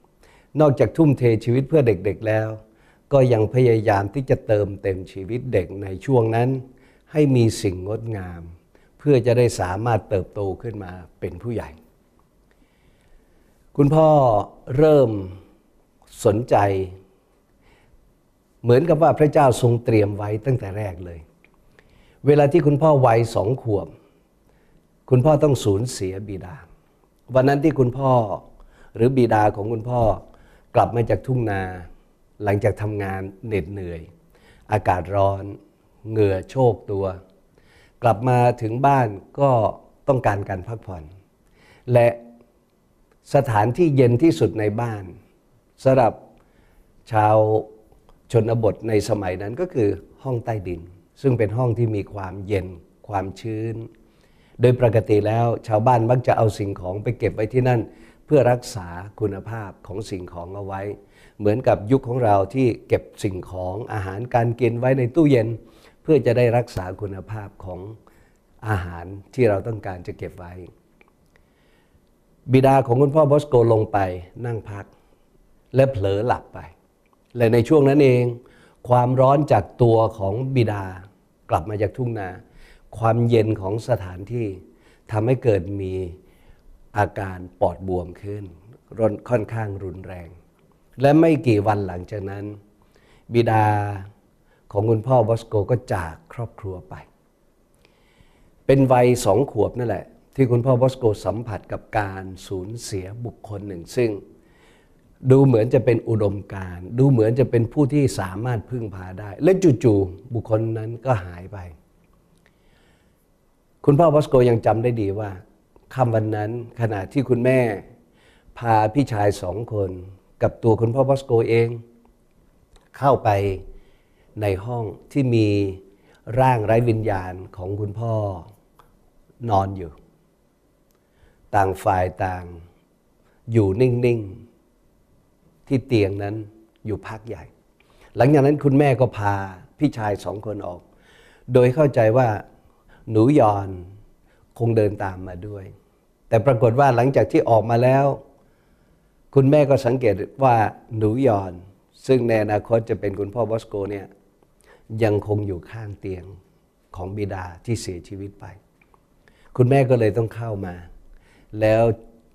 ๆ นอกจากทุ่มเทชีวิตเพื่อเด็กๆแล้ว ก็ยังพยายามที่จะเติมเต็มชีวิตเด็กในช่วงนั้น ให้มีสิ่งงดงาม พื่อจะได้สามารถเติบโตขึ้นมาเป็นผู้ใหญ่ คุณพ่อเริ่มสนใจ เหมือนกับว่าพระเจ้าทรงเตรียมไว้ตั้งแต่แรกเลย เวลาที่คุณพ่อวัยสองขวบ คุณพ่อต้องสูญเสียบิดา วันนั้นที่คุณพ่อหรือบิดาของคุณพ่อกลับมาจากทุ่งนา หลังจากทำงานเหน็ดเหนื่อย อากาศร้อน เหงื่อโชกตัว กลับมาถึงบ้านก็ต้องการการพักผ่อน และสถานที่เย็นที่สุดในบ้านสำหรับชาวชนบทในสมัยนั้นก็คือห้องใต้ดิน ซึ่งเป็นห้องที่มีความเย็นความชื้น โดยปกติแล้วชาวบ้านมักจะเอาสิ่งของไปเก็บไว้ที่นั่น เพื่อรักษาคุณภาพของสิ่งของเอาไว้ เหมือนกับยุคของเราที่เก็บสิ่งของอาหารการกินไว้ในตู้เย็น เพื่อจะได้รักษาคุณภาพของอาหารที่เราต้องการจะเก็บไว้ บิดาของคุณพ่อบอสโกลงไปนั่งพัก และเผลอหลับไป และในช่วงนั้นเอง ความร้อนจากตัวของบิดากลับมาจากทุ่งนา ความเย็นของสถานที่ทำให้เกิดมีอาการปอดบวมขึ้นรนค่อนข้างรุนแรง และไม่กี่วันหลังจากนั้น บิดา ของคุณพ่อบอสโกก็จากครอบครัวไป เป็นวัยสองขวบนั่นแหละ ที่คุณพ่อบอสโกสัมผัสกับการสูญเสียบุคคลหนึ่ง ซึ่งดูเหมือนจะเป็นอุดมการดูเหมือนจะเป็นผู้ที่สามารถพึ่งพาได้ และจู่ๆบุคคลนั้นก็หายไป คุณพ่อบอสโกยังจำได้ดีว่าค่ำวันนั้นขณะที่คุณแม่พาพี่ชายสองคน กับตัวคุณพ่อบอสโกเอง เข้าไป ในห้องที่มีร่างไร้วิญญาณของคุณพ่อนอนอยู่ ต่างฝ่ายต่าง อยู่นิ่ง ๆ ที่เตียงนั้นอยู่พักใหญ่ หลังจากนั้นคุณแม่ก็พาพี่ชายสองคนออก โดยเข้าใจว่าหนูยอนคงเดินตามมาด้วย แต่ปรากฏว่าหลังจากที่ออกมาแล้ว คุณแม่ก็สังเกตว่าหนูยอน ซึ่งในอนาคตจะเป็นคุณพ่อบอสโกเนี่ย ยังคงอยู่ข้างเตียงของบิดาที่เสียชีวิตไป คุณแม่ก็เลยต้องเข้ามา แล้ว